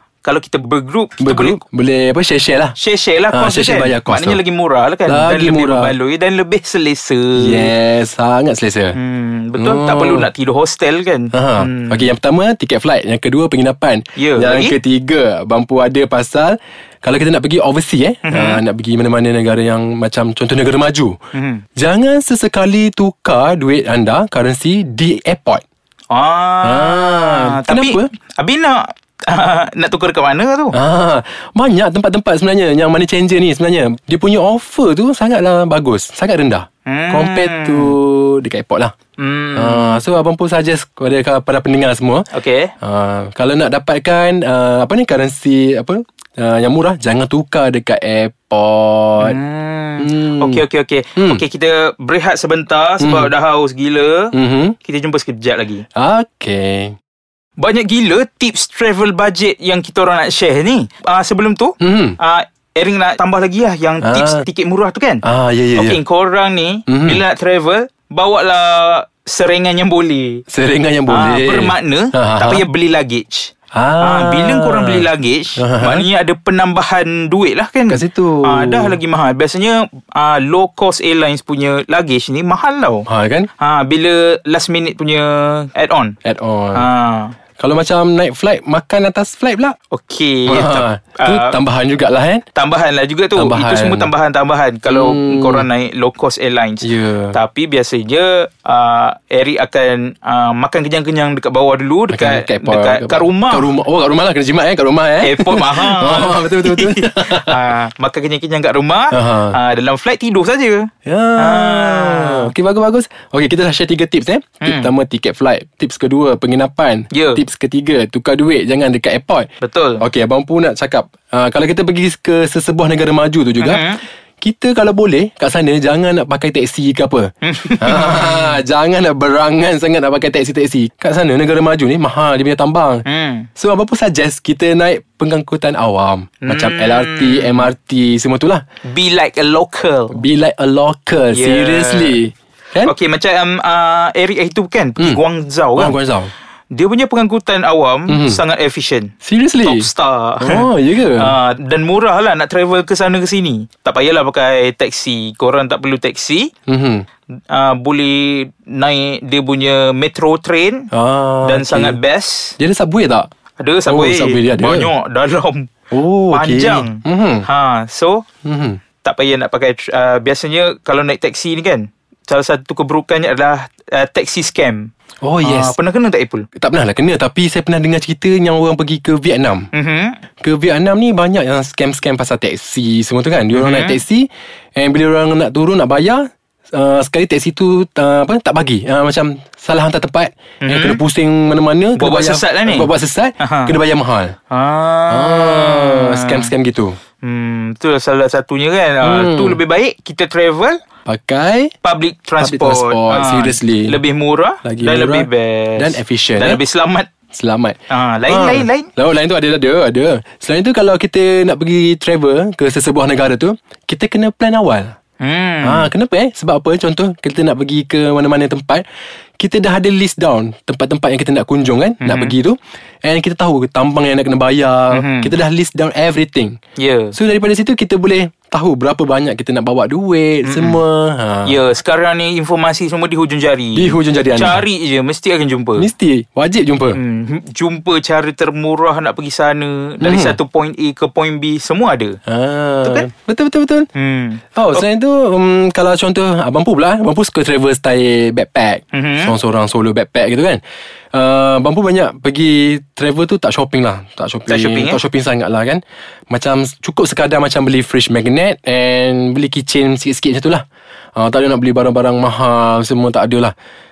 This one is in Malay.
Kalau kita bergroup, kita Bergroup boleh apa share-share lah. boleh share-share lah Ah, kos tu share-share kan? bayar kos Maknanya tu. lagi murah lah kan? dan Lagi lebih murah. berbaloi dan lebih selesa. Yes, sangat selesa. Hmm, betul? Tak Oh. perlu nak tidur hostel kan? Aha. Hmm. Okay, yang pertama tiket flight, yang kedua penginapan, Ya, yang lagi? ketiga bampu ada pasal kalau kita nak pergi overseas eh, Mhm. uh, nak pergi mana-mana negara yang macam contoh negara maju. Mhm. Jangan sesekali tukar duit anda currency di airport. Ah, Ah, tapi, kenapa? Habis nak, nak tukar ke mana tu? Ah, banyak tempat-tempat sebenarnya yang money changer ni sebenarnya. Dia punya offer tu sangatlah bagus, sangat rendah. Hmm. Compared to dekat airport lah. Hmm. Ah, so abang pun suggest kepada para pendengar semua. Okay. Uh, kalau nak dapatkan uh, apa ni currency apa uh, yang murah jangan tukar dekat airport. Hmm. Okey okey okey. Hmm. Hmm. Okey kita berehat sebentar sebab dah haus gila. Mhm. Mm-hmm. Kita jumpa sekejap lagi. Okay. Banyak gila tips travel budget yang kita orang nak share ni. Ah uh, sebelum tu, Mhm. ah uh, Ering nak tambah lagi lah yang Ah. tips tiket murah tu kan. Ah, ya, ya, ya. okay, korang Mhm. ni mm-hmm. bila nak travel, bawalah serengan yang boleh. Seringan yang Ah, boleh. bermakna ya- Ah, tak ah. payah beli luggage. Ah. Ah, bila korang beli luggage, Ah, ah. maknanya ada penambahan duit lah kan. Kat situ. Ah, dah lagi mahal. Biasanya ah, low cost airlines punya luggage ni mahal tau. Ha kan? Ah, bila last minute punya add on. Add on. Ah, Kalau macam naik flight, makan atas flight pula. okey. Ha, tu Ya, Ah, tambahan jugalah kan? Tambahan lah juga tu Tambahan. Itu semua tambahan-tambahan Kalau Hmm. hmm. korang naik low cost airlines Ya. Tapi biasanya uh, Eric akan uh, Makan kenyang-kenyang dekat bawah Makan dulu Dekat dekat, dekat, airport. kat rumah Kat rumah. Oh, kat rumah lah kena jimat eh, kat rumah eh. Airport mahal oh, betul betul betul. Ah, Makan kenyang-kenyang kat rumah Aha. ah, Dalam flight tidur saja. Ya. Ah. Okey bagus bagus. Okey kita dah share tiga tips eh. Hmm. Tips pertama tiket flight, tips kedua penginapan, Ya. tips ketiga tukar duit jangan dekat airport. Betul Okey abang pun nak cakap uh, kalau kita pergi ke sesebuah negara maju tu juga Mhm. Kita kalau boleh kat sana jangan nak pakai teksi ke apa. Hmm. ha, jangan nak berangan sangat nak pakai teksi-teksi. Kat sana negara maju ni mahal dia punya tambang. Hmm. So apa pun suggest kita naik pengangkutan awam macam Hmm. LRT, MRT semua tu lah. Be like a local Be like a local yeah. Yeah. Seriously Kan Okay macam uh, Eric hari tu kan Pergi Hmm. Guangzhou Orang kan Guangzhou Dia punya pengangkutan awam Sangat efisien Seriously Top star Oh, ya ke? Ah, Dan murah lah Nak travel ke sana ke sini Tak payahlah pakai taksi Korang tak perlu taksi mm-hmm. uh, Boleh naik Dia punya metro train ah, Dan okay. sangat best Dia ada subway tak? Ada subway, Oh, subway dia ada. Banyak Dalam Oh, okay. Panjang Mhm. ha, So Mm-hmm. Tak payah nak pakai tr- uh, Biasanya Kalau naik taksi ni kan Salah satu keburukannya adalah uh, Taxi scam Oh Ah, yes Pernah kena tak Apple? Tak pernah lah kena Tapi saya pernah dengar cerita Yang orang pergi ke Vietnam Mhm. Ke Vietnam ni banyak yang scam-scam pasal teksi Semua tu kan Dia orang Mhm. naik teksi And bila orang nak turun nak bayar Uh, sekali teksi tu uh, apa tak bagi uh, macam salah hantar tempat mm-hmm. kena pusing mana-mana kena Buat-buat bayar- sesat lah ni. buat-buat sesat Aha. kena bayar mahal Ah. ah scam-scam gitu Hmm, tu lah salah satunya kan. Hmm. Hmm. Uh, tu lebih baik kita travel pakai public transport. transport, Ah, seriously. Lebih murah Lagi murah dan lebih best dan efficient, eh? Dan lebih selamat. Selamat Ah, lain, lain, lain. Lain lain tu ada ada ada. Selain tu kalau kita nak pergi travel ke sesebuah negara tu, kita kena plan awal. Hmm. Hmm. Ha, kenapa eh? Sebab apa? Contoh kita nak pergi ke mana-mana tempat, kita dah ada list down tempat-tempat yang kita nak kunjung kan, Hmm. mm-hmm. nak pergi tu. And kita tahu tambang yang nak kena bayar, mm-hmm. kita dah list down everything. Ya. So daripada situ kita boleh tahu berapa banyak kita nak bawa duit mm-hmm. semua. Ha. Hmm. Ya, sekarang ni informasi semua di hujung jari. Di hujung jari anda. Cari je mesti akan jumpa. Mesti wajib jumpa. Hmm, jumpa cara termurah nak pergi sana dari Hmm. satu point A ke point B semua ada. Ah, Betul kan? betul betul betul. Hmm. Oh, selain tu um, Kalau contoh Abang Pu pula eh, Abang Pu suka travel style backpack Mhm. Seorang-seorang solo backpack gitu kan uh, Abang Pu banyak pergi travel tu tak shopping lah Tak shopping Tak shopping, eh? tak shopping sangat lah kan Macam cukup sekadar macam beli fridge magnet And beli keychain sikit-sikit macam tu lah uh, Tak ada nak beli barang-barang mahal Semua tak ada lah